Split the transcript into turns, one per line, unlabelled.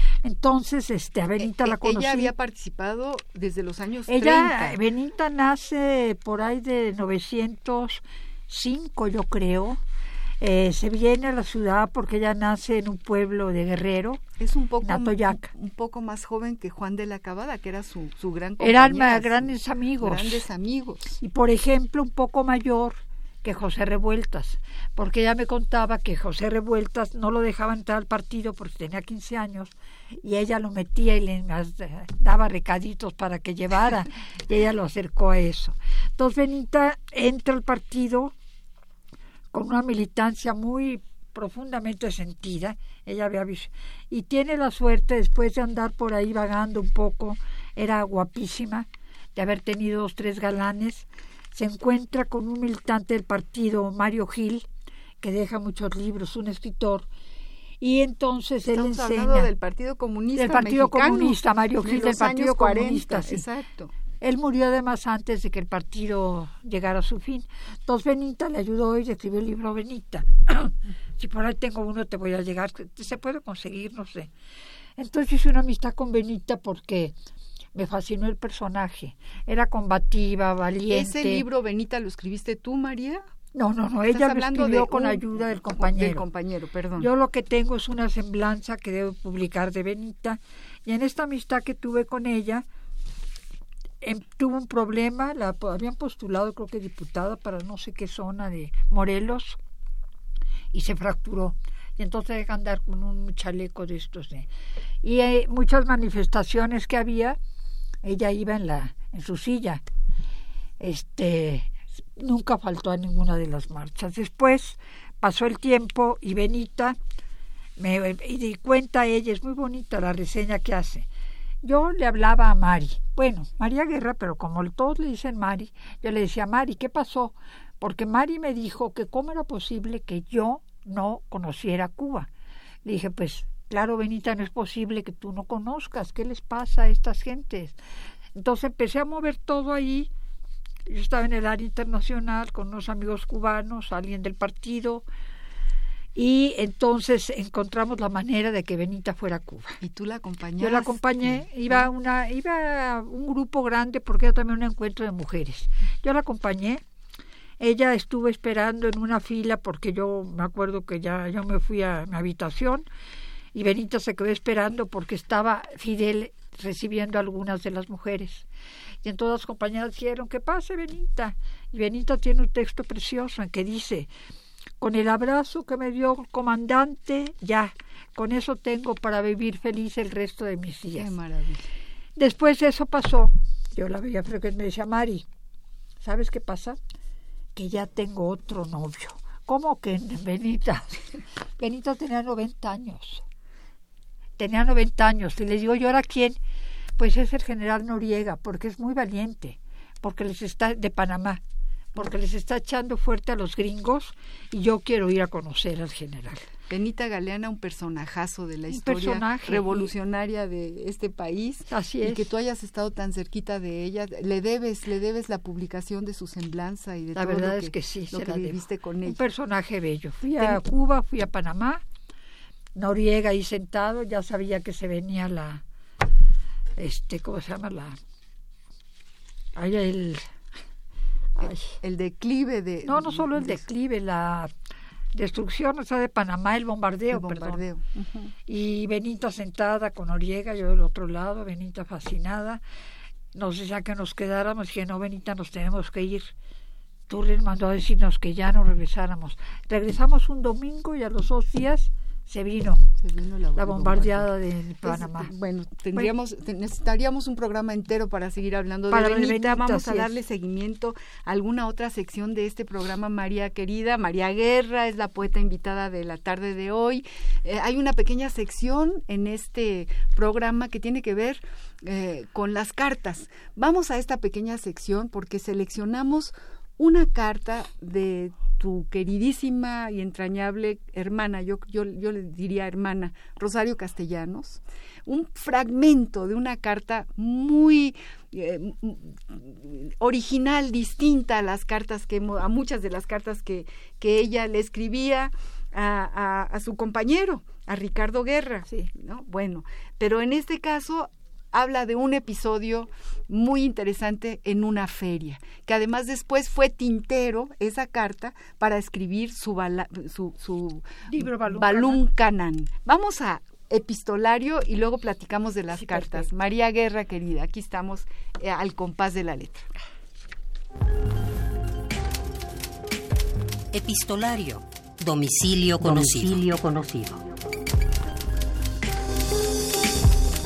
Entonces, este, a Benita
E-
la conocí.
Ella había participado desde los años
Ella,
30.
Benita nace por ahí de 905, yo creo. Eh, se viene a la ciudad porque ella nace en un pueblo de Guerrero.
Es un poco, un, un poco más joven que Juan de la Cabada, que era su, su gran
Eran ma-
su-
grandes amigos.
Grandes amigos.
Y por ejemplo, un poco mayor que José Revueltas, porque ella me contaba que José Revueltas no lo dejaba entrar al partido porque tenía 15 años y ella lo metía y le mas- daba recaditos para que llevara y ella lo acercó a eso. Entonces Benita entra al partido con una militancia muy profundamente sentida, ella había visto, y tiene la suerte después de andar por ahí vagando un poco, era guapísima, de haber tenido dos, tres galanes, se encuentra con un militante del partido, Mario Gil, que deja muchos libros, un escritor, y entonces él
Estamos
enseña
hablando del Partido Comunista
del Partido
Mexicano,
Comunista, Mario
de
Gil del
los
Partido
años 40,
Comunista, sí.
Exacto.
Él murió además antes de que el partido llegara a su fin. Entonces Benita le ayudó y escribió el libro Benita. si por ahí tengo uno te voy a llegar. Se puede conseguir, no sé. Entonces hice una amistad con Benita porque me fascinó el personaje. Era combativa, valiente.
¿Ese libro, Benita, lo escribiste tú, María?
No, no, no. Ella lo escribió
de
con
un-
ayuda del
Del
compañero.
compañero, perdón.
Yo lo que tengo es una semblanza que debo publicar de Benita y en esta amistad que tuve con ella em, tuvo un problema, la habían postulado creo que diputada para no sé qué zona de Morelos y se fracturó y entonces que andar con un chaleco de estos de- y eh, muchas manifestaciones que había ella iba en la en su silla. Este nunca faltó a ninguna de las marchas. Después pasó el tiempo y Benita me y di cuenta ella es muy bonita la reseña que hace yo le hablaba a Mari. Bueno María Guerra pero como todos le dicen Mari yo le decía Mari qué pasó porque Mari me dijo que cómo era posible que yo no conociera Cuba. Le dije pues claro Benita no es posible que tú no conozcas qué les pasa a estas gentes entonces empecé a mover todo ahí yo estaba en el área internacional con unos amigos cubanos, alguien del partido, y entonces encontramos la manera de que Benita fuera a Cuba.
Y tú la acompañaste.
Yo la acompañé, iba una, iba un grupo grande porque era también un encuentro de mujeres. Yo la acompañé. Ella estuvo esperando en una fila porque yo me acuerdo que ya yo me fui a mi habitación y Benita se quedó esperando porque estaba Fidel recibiendo a algunas de las mujeres. Y entonces las compañeras dijeron, que pase Benita. Y Benita tiene un texto precioso en que dice, con el abrazo que me dio el comandante, ya, con eso tengo para vivir feliz el resto de mis días.
Qué maravilla.
Después de eso pasó, yo la veía frecuentemente, me decía, Mari, ¿sabes qué pasa? Que ya tengo otro novio. ¿Cómo que Benita? Benita tenía 90 años. Tenía 90 años. Y les digo, ¿yo ahora quién? Pues es el general Noriega, porque es muy valiente, porque les está de Panamá, porque les está echando fuerte a los gringos y yo quiero ir a conocer al general.
Benita Galeana, un personajazo de la
Un
historia
personaje,
revolucionaria de este país.
Así
Y
es.
que tú hayas estado tan cerquita de ella, le debes, le debes la publicación de su semblanza y de
La
todo
verdad
lo
es
que,
que sí,
lo
se
que
la debo.
viviste con
Un
ella.
personaje bello. Fui a Cuba, fui a Panamá, Noriega ahí sentado, ya sabía que se venía la, este, ¿cómo se llama? La, ay, el, ay.
El declive de...
no, no solo el
de-
declive, la destrucción, o sea, de Panamá, el bombardeo,
el bombardeo.
perdón. Y Benita sentada con Noriega, yo del otro lado, Benita fascinada. Nos decía que nos quedáramos, dije, no, Benita, nos tenemos que ir. Turren mandó a decirnos que ya no regresáramos. Regresamos un domingo y a los dos días se vino
Se vino
la bombardeada de
Es-
Panamá.
bueno, tendríamos, te- necesitaríamos un programa entero para seguir hablando
Para
de Benita.
Benita,
Vamos a
es.
darle seguimiento a alguna otra sección de este programa, María querida. María Guerra es la poeta invitada de la tarde de hoy. Eh, hay una pequeña sección en este programa que tiene que ver eh, con las cartas. Vamos a esta pequeña sección porque seleccionamos una carta de tu queridísima y entrañable hermana, yo, yo, yo le diría hermana, Rosario Castellanos, un fragmento de una carta muy eh, original, distinta a las cartas que a muchas de las cartas que, que ella le escribía a, a- a su compañero, A Ricardo Guerra.
Sí.
¿no? Bueno, pero en este caso habla de un episodio muy interesante en una feria, que además después fue tintero esa carta para escribir su, su,
libro
Balún Canan. Vamos a epistolario y luego platicamos de las cartas. María Guerra, querida, aquí estamos eh, al compás de la letra.
Epistolario. Domicilio conocido. Domicilio conocido.